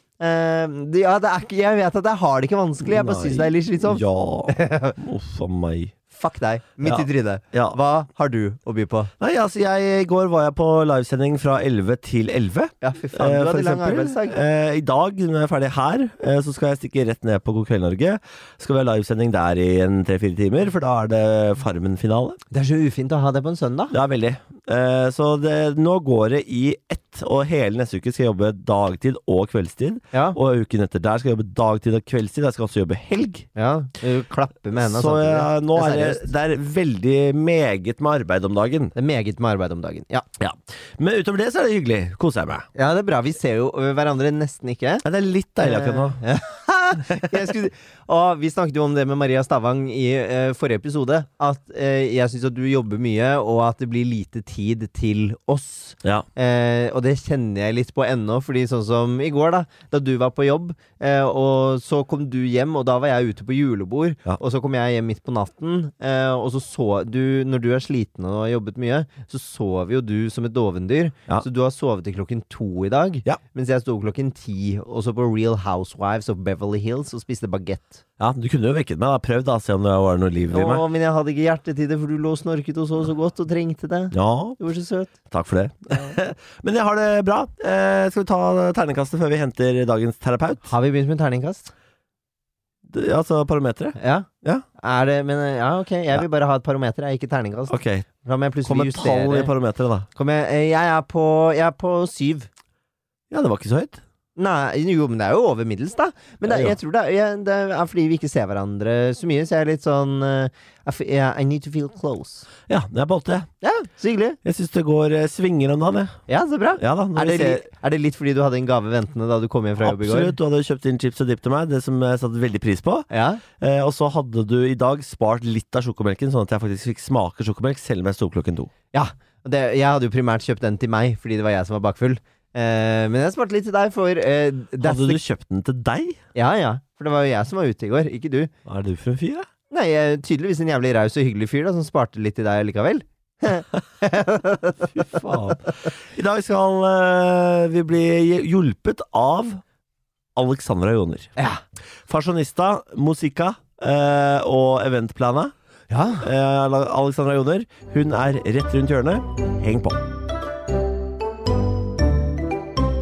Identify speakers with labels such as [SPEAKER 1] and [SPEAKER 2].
[SPEAKER 1] Eh, det, ja, det er ikke, jeg vet at jeg har det ikke vanskelig, jeg bare
[SPEAKER 2] Nei.
[SPEAKER 1] syns det er litt
[SPEAKER 2] sånn-
[SPEAKER 1] slitsomt.
[SPEAKER 2] Ja. Uff a meg.
[SPEAKER 1] Fuck deg, midt
[SPEAKER 2] Ja.
[SPEAKER 1] i trynet.
[SPEAKER 2] Ja.
[SPEAKER 1] Hva har du å by på?
[SPEAKER 2] Nei, altså, jeg, I går var jeg på livesending fra 11 til 11.
[SPEAKER 1] Ja, fy
[SPEAKER 2] Eh,
[SPEAKER 1] faen, du
[SPEAKER 2] for
[SPEAKER 1] hadde lang
[SPEAKER 2] eksempel,
[SPEAKER 1] arbeidsdag.
[SPEAKER 2] eh, I dag, når jeg er ferdig her, eh, så skal jeg stikke rett ned på God kveld Norge. Så skal vi ha livesending der i en tre-fire timer, for da er det Farmen-finale.
[SPEAKER 1] Det er så ufint å ha det på en søndag.
[SPEAKER 2] Det er veldig. Eh, så det, nå går det i ett, og hele neste uke skal jeg jobbe dagtid og kveldstid.
[SPEAKER 1] Ja.
[SPEAKER 2] Og uken etter der skal jeg jobbe dagtid og kveldstid. Jeg skal også jobbe helg.
[SPEAKER 1] ja. Du klapper med henda
[SPEAKER 2] Så
[SPEAKER 1] samtidig.
[SPEAKER 2] eh, nå
[SPEAKER 1] Det
[SPEAKER 2] er
[SPEAKER 1] er
[SPEAKER 2] det, det er veldig meget med arbeid om dagen.
[SPEAKER 1] Det er meget med arbeid om dagen. Ja.
[SPEAKER 2] Ja. Men utover det så er det hyggelig. Koser jeg meg.
[SPEAKER 1] ja, det er bra. Vi ser jo ø, hverandre nesten ikke.
[SPEAKER 2] Ja, det er litt deilig akkurat nå.
[SPEAKER 1] Eh, jeg skulle, og vi snakket jo om det med Maria Stavang i eh, forrige episode. At eh, jeg syns at du jobber mye, og at det blir lite tid til oss.
[SPEAKER 2] Ja.
[SPEAKER 1] Eh, og det kjenner jeg litt på ennå, fordi sånn som i går, da. Da du var på jobb, eh, og så kom du hjem, og da var jeg ute på julebord.
[SPEAKER 2] Ja.
[SPEAKER 1] Og så kom jeg hjem midt på natten, eh, og så så du Når du er sliten og har jobbet mye, så sover jo du som et dovendyr.
[SPEAKER 2] Ja.
[SPEAKER 1] Så du har sovet til klokken to i dag.
[SPEAKER 2] Ja.
[SPEAKER 1] Mens jeg sto klokken ti og så på Real Housewives of Beverly Beverly Hills og spiste bagett.
[SPEAKER 2] Ja, Du kunne jo vekket meg. da Prøvd da, se om det var noe liv i
[SPEAKER 1] Å,
[SPEAKER 2] meg.
[SPEAKER 1] men jeg hadde ikke hjerte til det, for du lå og snorket og så så godt og trengte det.
[SPEAKER 2] Ja,
[SPEAKER 1] Du var så søt.
[SPEAKER 2] takk for det. Men jeg har det bra. Eh, skal vi ta terningkastet før vi henter dagens terapeut?
[SPEAKER 1] Har vi begynt med terningkast?
[SPEAKER 2] D- Altså parometeret?
[SPEAKER 1] Ja.
[SPEAKER 2] Ja.
[SPEAKER 1] Er det, men ja, ok, jeg vil bare ha et parometer, jeg, ikke terningkast.
[SPEAKER 2] Ok,
[SPEAKER 1] Da må jeg
[SPEAKER 2] Kom
[SPEAKER 1] plutselig
[SPEAKER 2] med tall i
[SPEAKER 1] justere.
[SPEAKER 2] parometeret, da.
[SPEAKER 1] Kom jeg, eh, jeg, er på, jeg er på syv.
[SPEAKER 2] Ja, det var ikke så høyt.
[SPEAKER 1] Nei, jo, men det er jo over middels, da. Men det,
[SPEAKER 2] Ja, jo.
[SPEAKER 1] jeg tror det er, jeg, det er fordi vi ikke ser hverandre så mye, så jeg er litt sånn eh, I, f- yeah, I need to feel close.
[SPEAKER 2] Ja, det er på åtte. jeg.
[SPEAKER 1] Ja, så hyggelig.
[SPEAKER 2] Jeg syns det går eh, svinger om dagen, jeg.
[SPEAKER 1] Ja, så bra.
[SPEAKER 2] Ja da, når
[SPEAKER 1] Er det,
[SPEAKER 2] vi ser-
[SPEAKER 1] li, er det litt fordi du hadde en gave ventende da du kom hjem fra jobb i går?
[SPEAKER 2] Absolutt. Du hadde kjøpt inn chips og dip til meg, det som jeg satte veldig pris på.
[SPEAKER 1] Ja.
[SPEAKER 2] Eh, og så hadde du i dag spart litt av sjokomelken, sånn at jeg faktisk fikk smake sjokomelk selv om jeg sto klokken to.
[SPEAKER 1] ja. og Det, jeg hadde jo primært kjøpt den til meg, fordi det var jeg som var bakfull. Eh, men jeg sparte litt til deg, for eh, that's
[SPEAKER 2] Hadde
[SPEAKER 1] the
[SPEAKER 2] du kjøpt den til deg?
[SPEAKER 1] Ja, ja. For det var jo jeg som var ute i går, ikke du.
[SPEAKER 2] Hva er du for en fyr, da?
[SPEAKER 1] Nei, jeg er tydeligvis en jævlig raus og hyggelig fyr da, som sparte litt til deg likevel.
[SPEAKER 2] Fy faen. I dag skal eh, vi bli hjulpet av Alexandra Joner.
[SPEAKER 1] Ja.
[SPEAKER 2] Fasjonista, musika eh, og eventplana.
[SPEAKER 1] ja.
[SPEAKER 2] Eh, Alexandra Joner, hun er rett rundt hjørnet. Heng på.